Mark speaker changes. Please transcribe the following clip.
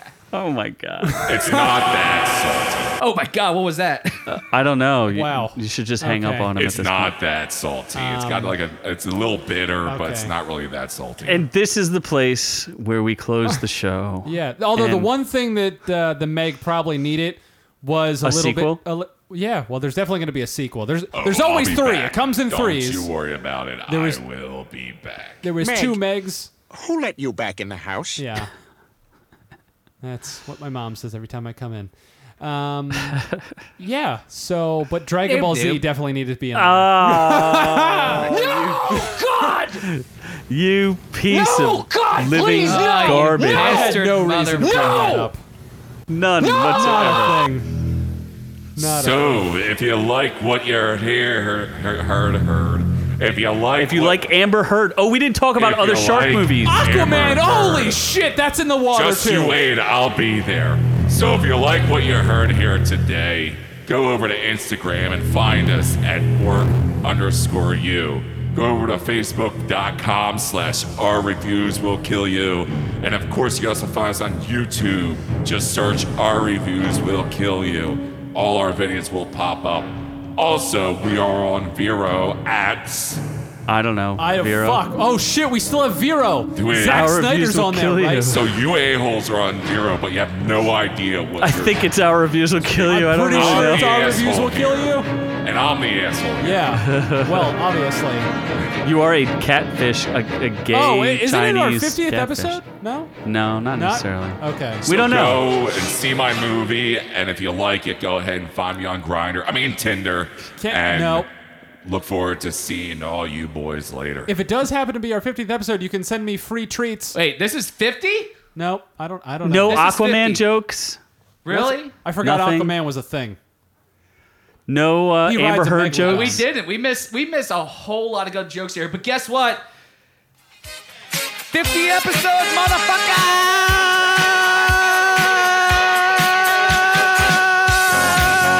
Speaker 1: oh my god.
Speaker 2: It's not that
Speaker 3: Oh my god, what was that?
Speaker 1: I don't know. You,
Speaker 4: Wow.
Speaker 1: You should just hang up
Speaker 4: Okay.
Speaker 1: on him
Speaker 2: salty.
Speaker 1: at
Speaker 2: It's
Speaker 1: this
Speaker 2: not
Speaker 1: point.
Speaker 2: that salty. It's got like a. It's a little bitter, but it's
Speaker 4: Um, okay.
Speaker 2: not really that salty.
Speaker 1: And this is the place where we close the show.
Speaker 4: Yeah. Although the
Speaker 1: And-
Speaker 4: one thing that uh, the Meg probably needed was a, little
Speaker 1: sequel?
Speaker 4: bit. A li- yeah. Well, there's definitely going to be a sequel. There's
Speaker 2: Oh,
Speaker 4: there's
Speaker 2: I'll
Speaker 4: always
Speaker 2: be
Speaker 4: three.
Speaker 2: back.
Speaker 4: It comes in
Speaker 2: Don't
Speaker 4: threes.
Speaker 2: you worry about it.
Speaker 4: There was-
Speaker 2: I will be back.
Speaker 4: There was
Speaker 5: Meg.
Speaker 4: two Megs.
Speaker 5: Who let you back in the house?
Speaker 4: Yeah. That's what my mom says every time I come in. Um, yeah. So, but Dragon
Speaker 3: Nope,
Speaker 4: Ball Z
Speaker 3: nope.
Speaker 4: definitely needed to be in there.
Speaker 1: You piece of living garbage.
Speaker 3: I had no reason
Speaker 4: Bring that up.
Speaker 1: None whatsoever.
Speaker 4: Not a thing. Not a-
Speaker 2: So, if you like what you're here, heard, heard, heard. If you like,
Speaker 1: If you
Speaker 2: what-
Speaker 1: like Amber Heard, oh, we didn't talk about
Speaker 2: If
Speaker 1: other
Speaker 2: you
Speaker 1: shark
Speaker 2: like
Speaker 1: movies.
Speaker 4: Aquaman,
Speaker 2: Amber
Speaker 4: holy
Speaker 2: Heard.
Speaker 4: shit, that's in the water
Speaker 2: Just
Speaker 4: too.
Speaker 2: you wait, I'll be there. So if you like what you heard here today, go over to Instagram and find us at work underscore you. Go over to facebook.com slash our reviews will kill you. And of course, you can also find us on YouTube. Just search our reviews will kill you. All our videos will pop up. Also, we are on Vero at
Speaker 1: I don't know.
Speaker 4: I
Speaker 1: Vera.
Speaker 4: fuck. Oh shit, we still have Vero.
Speaker 2: it.
Speaker 4: Zack
Speaker 1: Our reviews
Speaker 4: Snyder's
Speaker 1: will
Speaker 4: on there,
Speaker 1: kill you.
Speaker 4: right?
Speaker 2: So you a-holes are on Vero, but you have no idea what
Speaker 1: I
Speaker 2: you're
Speaker 1: think it's our reviews will kill you. I
Speaker 4: I'm
Speaker 1: don't
Speaker 4: pretty
Speaker 1: really
Speaker 4: sure
Speaker 1: know.
Speaker 4: it's all
Speaker 2: Yes,
Speaker 4: reviews will
Speaker 2: okay.
Speaker 4: kill you.
Speaker 2: And I'm the asshole.
Speaker 4: Yeah. well, obviously.
Speaker 1: You are a catfish, a, a gay
Speaker 4: Oh, wait, isn't it our
Speaker 1: Chinese
Speaker 4: 50th
Speaker 1: catfish.
Speaker 4: episode? No?
Speaker 1: No, not,
Speaker 4: Not?
Speaker 1: necessarily.
Speaker 4: Okay.
Speaker 1: We don't know.
Speaker 2: Go and see my movie, and if you like it, go ahead and find me on Grinder. I mean Tinder.
Speaker 4: Can't-
Speaker 2: and
Speaker 4: no.
Speaker 2: Look forward to seeing all you boys later.
Speaker 4: If it does happen to be our 50th episode, you can send me free treats.
Speaker 3: Wait, this is 50?
Speaker 4: No, I don't I don't
Speaker 1: No
Speaker 4: know.
Speaker 3: This is
Speaker 1: Aquaman
Speaker 3: 50.
Speaker 1: jokes.
Speaker 3: Really?
Speaker 4: I forgot
Speaker 1: Nothing.
Speaker 4: Aquaman was a thing.
Speaker 1: No uh,
Speaker 4: He rides
Speaker 1: Amber
Speaker 4: a
Speaker 1: Heard
Speaker 4: big
Speaker 1: jokes.
Speaker 4: one.
Speaker 3: We didn't. We missed we missed a whole lot of good jokes here. But guess what? 50 episodes, motherfucker!